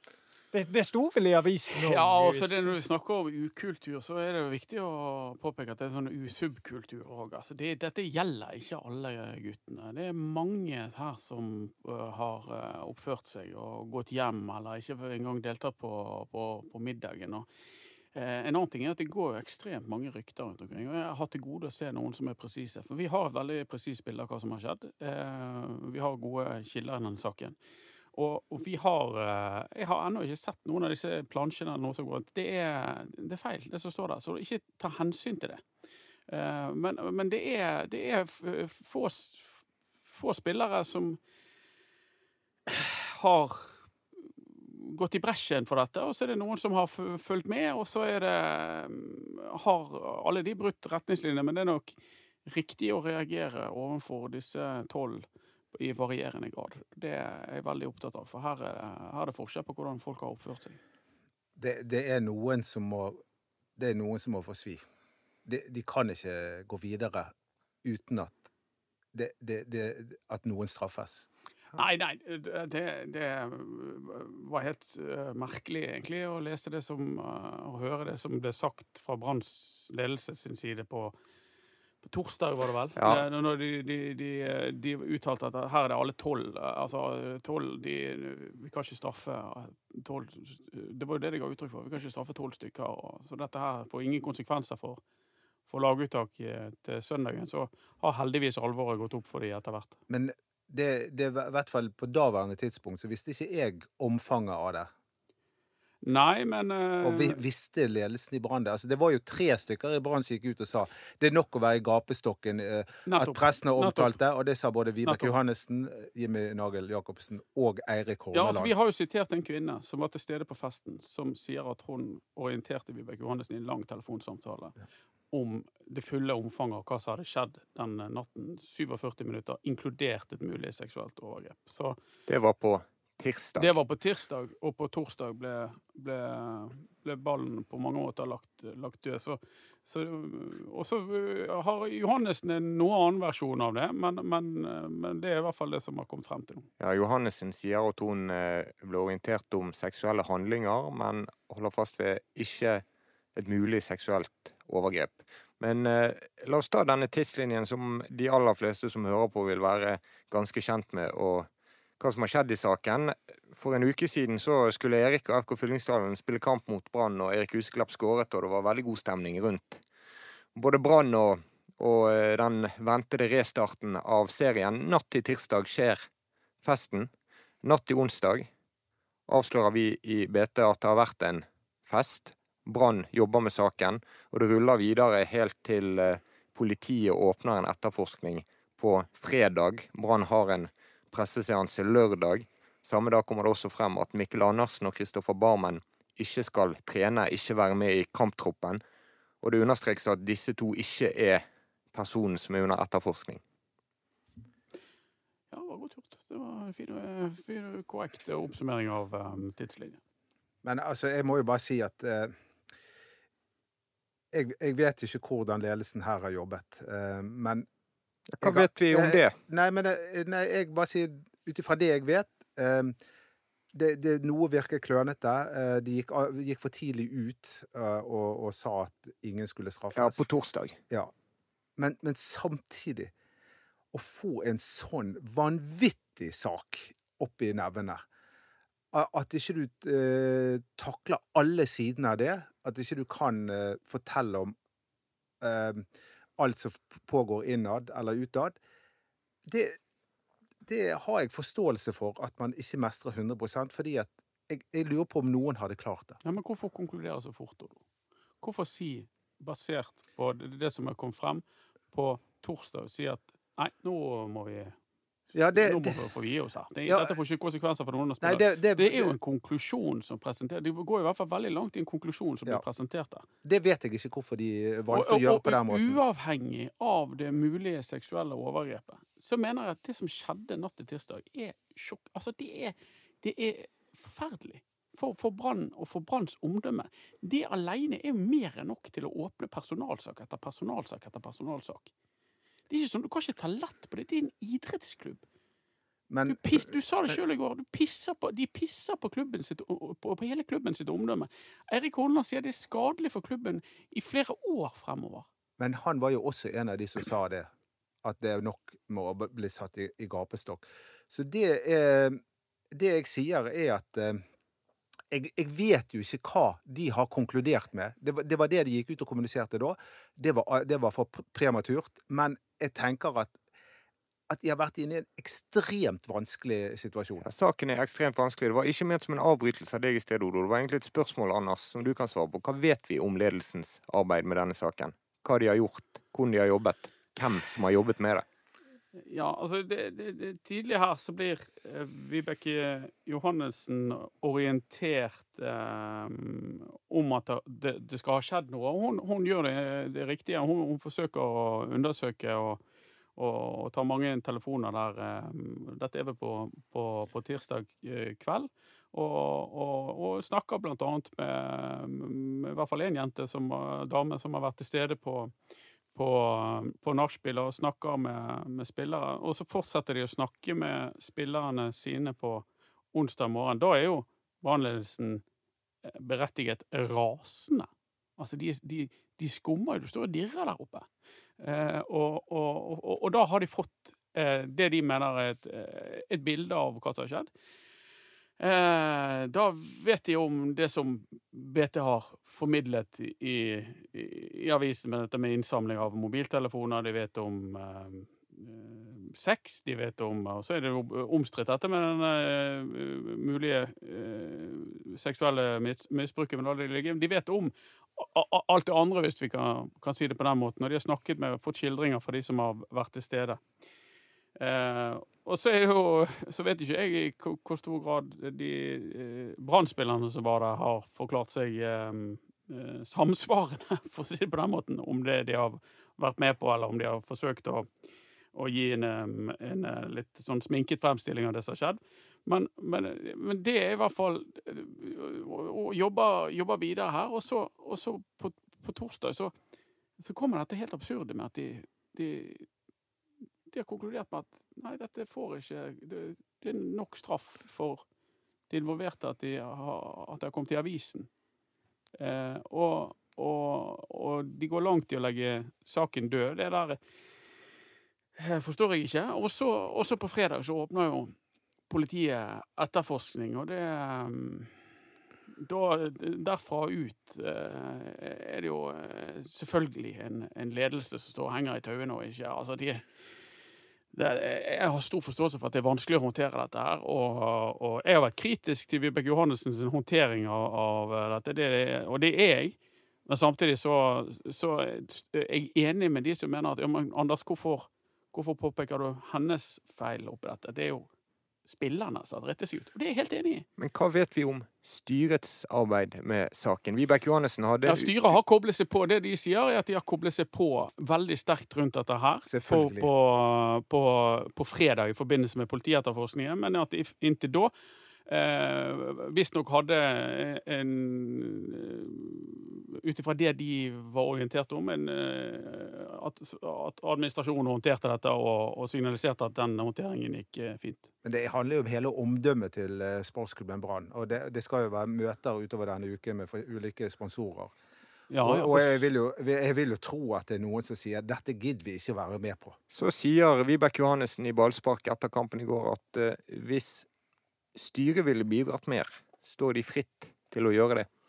Det, det sto vel i avisen. Ja, altså det, Når du snakker om ukultur, så er det jo viktig å påpeke at det er sånn usubkultur òg. Altså det, dette gjelder ikke alle guttene. Det er mange her som uh, har øh, oppført seg og gått hjem, eller ikke engang deltatt på, på, på middagen. Og, uh, en annen ting er at det går ekstremt mange rykter rundt omkring. og Jeg har til gode å se noen som er presise. For vi har et veldig presist bilde av hva som har skjedd. Uh, vi har gode kilder i denne saken. Og, vi har eh, Jeg har ennå ikke sett noen av disse plansjene eller noe som går. Det er, det er feil, det som står der. Så ikke ta hensyn til det. Eh, Men, men det er, det er få, få spillere som har gått i bresjen for dette, og så er det noen som har fulgt med, og så er det har alle de brutt retningslinjene, men det er nok riktig å reagere overfor disse tolv i varierende grad. Det er jeg veldig opptatt av, for her er det, her er det forskjell på hvordan folk har oppført seg. Det, det er noen som må Det er noen som må få svi. De, de kan ikke gå videre uten at det, at noen straffes. Nei, nei, det, det var helt eh, merkelig egentlig å lese det som eh, Å høre det som ble sagt fra Branns ledelse sin side på, på torsdag, var det vel? Ja. Når de, de, de, de uttalte at her er det alle tolv. Altså tolv de, Vi kan ikke straffe tolv Det var jo det de ga uttrykk for. Vi kan ikke straffe tolv stykker. Og, så dette her får ingen konsekvenser for, for laguttak eh, til søndagen. Så har heldigvis alvoret gått opp for de etter hvert. Men det, det i hvert fall på daværende tidspunkt så visste ikke jeg omfanget av det. Nei, men uh... Og vi, visste ledelsen i Brann det? Altså, det var jo tre stykker i Brann som gikk ut og sa det er nok å være i gapestokken. Uh, At pressen har omtalt det, og det sa både Vibeke. Johannessen, Jimmy Nagel Jacobsen og Eirik Ja, altså, Vi har jo sitert en kvinne som var til stede på festen, som sier at hun orienterte Vibeke Johannessen i en lang telefonsamtale om det fulle omfanget av hva som hadde skjedd den natten. 47 minutter, inkludert et mulig seksuelt overgrep. Så Det var på tirsdag. det var på tirsdag, og på torsdag ble, ble, ble ballen på mange måter lagt, lagt død. Så, så, og så uh, har Johannessen en noe annen versjon av det, men, men, uh, men det er i hvert fall det som har kommet frem til nå. Ja, Johannessen sier at hun eh, ble orientert om seksuelle handlinger, men holder fast ved ikke et mulig seksuelt overgrep. Men eh, la oss ta denne tidslinjen som de aller fleste som hører på, vil være ganske kjent med, og hva som har skjedd i saken. For en uke siden så skulle Erik og FK Fyllingsdalen spille kamp mot Brann, og Erik Huseklepp skåret, og det var veldig god stemning rundt. Både Brann og, og eh, den ventede restarten av serien. Natt til tirsdag skjer festen. Natt til onsdag avslører vi i BT at det har vært en fest. Brann jobber med saken, og det ruller videre helt til eh, politiet åpner en etterforskning på fredag. Brann har en presseseanse lørdag. Samme dag kommer det også frem at Mikkel Andersen og Kristoffer Barmen ikke skal trene, ikke være med i kamptroppen. Og det understrekes at disse to ikke er personen som er under etterforskning. Ja, det var godt gjort. Det var en fin, fin korrekt oppsummering av um, tidslinjen. Men altså, jeg må jo bare si at eh, jeg, jeg vet ikke hvordan ledelsen her har jobbet, eh, men Hva Jeg vet vi om det? Nei, men eh, nei, jeg bare sier ut ifra det jeg vet eh, det, det Noe virker klønete. Eh, de gikk, gikk for tidlig ut eh, og, og sa at ingen skulle straffes. Ja, på torsdag. Ja. Men, men samtidig Å få en sånn vanvittig sak opp i nevene At ikke du eh, takler alle sidene av det. At ikke du kan eh, fortelle om eh, alt som pågår innad eller utad. Det, det har jeg forståelse for at man ikke mestrer 100% fordi at jeg, jeg lurer på om noen hadde klart det. Ja, men hvorfor konkludere så fort, da? Hvorfor si, basert på det, som er kommet frem på torsdag, si at nei, nå må vi, Ja, det, nå må vi gi oss her. Det, Ja. dette får ikke konsekvenser for noen av nei, spillerne. det, det, er jo en konklusjon som presenterer Det går i hvert fall veldig langt i en konklusjon som Ja. blir presentert der. det vet jeg ikke hvorfor de valgte Og, å gjøre på den måten. uavhengig av det mulige seksuelle overgrepet, så mener jeg at det som skjedde natt til tirsdag, er sjokk... Altså, det er, det er forferdelig. For, for Brann og for Branns omdømme. Det alene er mer enn nok til å åpne personalsak etter personalsak etter personalsak. Det er ikke sånn, Du kan ikke ta lett på det. Det er en idrettsklubb. Men Du, piss, du sa det sjøl i går. Du pisser på, de pisser på, klubben sitt, på, på hele klubben sitt omdømme. Eirik Holland sier det er skadelig for klubben i flere år fremover. Men han var jo også en av de som sa det. At det er nok må bli satt i, i gapestokk. Så det er Det jeg sier, er at eh, jeg, jeg vet jo ikke hva de har konkludert med. Det var, det var det de gikk ut og kommuniserte da. Det var, det var for prematurt. Men jeg tenker at at de har vært inne i en ekstremt vanskelig situasjon. Ja, Saken er ekstremt vanskelig. Det var ikke ment som en avbrytelse av deg i sted, Odo. Det var egentlig et spørsmål, Anders, som du kan svare på. Hva vet vi om ledelsens arbeid med denne saken? Hva de har gjort? Hvordan de har jobbet? Hvem som har jobbet med det? Ja, altså det, det, det, Tidlig her så blir eh, Vibeke Johannessen orientert eh, om at det, det skal ha skjedd noe. Hun, hun gjør det, riktige. Hun, hun forsøker å undersøke og, og, og ta mange telefoner der. eh, Dette er vel på, på, på tirsdag eh, kveld. Og, og, og snakker annet med, med i hvert fall én jente, som, dame, som har vært til stede på på, på nachspiel og snakker med, med spillere. Og så fortsetter de å snakke med spillerne sine på onsdag morgen. Da er jo brannledelsen eh, berettiget rasende. Altså, de, de, de skummer jo. Du står og dirrer der oppe. Eh, og, og, og, og da har de fått eh, det de mener er et, eh, et bilde av hva som har skjedd. Eh, da vet de om det som BT har formidlet i, i, i avisen med dette med innsamling av mobiltelefoner. De vet om eh, sex, de vet om Og så er det jo omstridt dette med den eh, mulige eh, seksuelle mis misbruket. De vet om alt det andre, hvis vi kan, kan si det på den måten. Og de har snakket med, fått skildringer fra de som har vært til stede. Eh, og så er det jo Så vet ikke jeg i hvor stor grad de eh, Brann-spillerne som var der, har forklart seg eh, eh, samsvarende, for å si det på den måten, om det de har vært med på, eller om de har forsøkt å, å gi en, em, en eh, litt sånn sminket fremstilling av det som har skjedd. Men, men, men det er i hvert fall eh, å, jobbe videre her. Og så, og så på, på torsdag så, så kommer dette helt absurde med at de, de de har konkludert med at nei, dette får ikke Det, det er nok straff for de involverte at de har, at det har kommet i avisen. Eh, og, og, og de går langt i å legge saken død. Det der eh, forstår jeg ikke. Og så, på fredag så åpner jo politiet etterforskning, og det eh, da, derfra ut eh, er det jo eh, selvfølgelig en, en ledelse som står og henger i tauene og ikke Altså, de det, jeg har stor forståelse for at det er vanskelig å håndtere dette her. Og, og jeg har vært kritisk til Vibeke Johannessens håndtering av, av dette, det, og det er jeg. Men samtidig så, så er jeg enig med de som mener at ja, men Anders, hvorfor, hvorfor påpeker du hennes feil oppi dette? Det er jo spillerne dritt seg ut. Og det er jeg helt enig i. Men hva vet vi om styrets arbeid med saken? Vibeke Johannessen hadde Ja, styret har koblet seg på. Det de sier, er at de har koblet seg på veldig sterkt rundt dette her. På, på, på, på fredag i forbindelse med politietterforskningen, men at inntil da eh, visstnok hadde en Ut ifra det de var orientert om, en, eh, at, at administrasjonen håndterte dette og, og signaliserte at den håndteringen gikk eh, fint. Men det handler jo om hele omdømmet til eh, sportsklubben Brann. Og det, det skal jo være møter utover denne uken med ulike sponsorer. Ja, ja, og jeg, vil jo, jeg vil jo tro at det er noen som sier dette gidder vi ikke være med på. Så sier Vibeke Johannessen i ballspark etter kampen i går at uh, hvis styret ville bidratt mer, står de fritt til å gjøre det.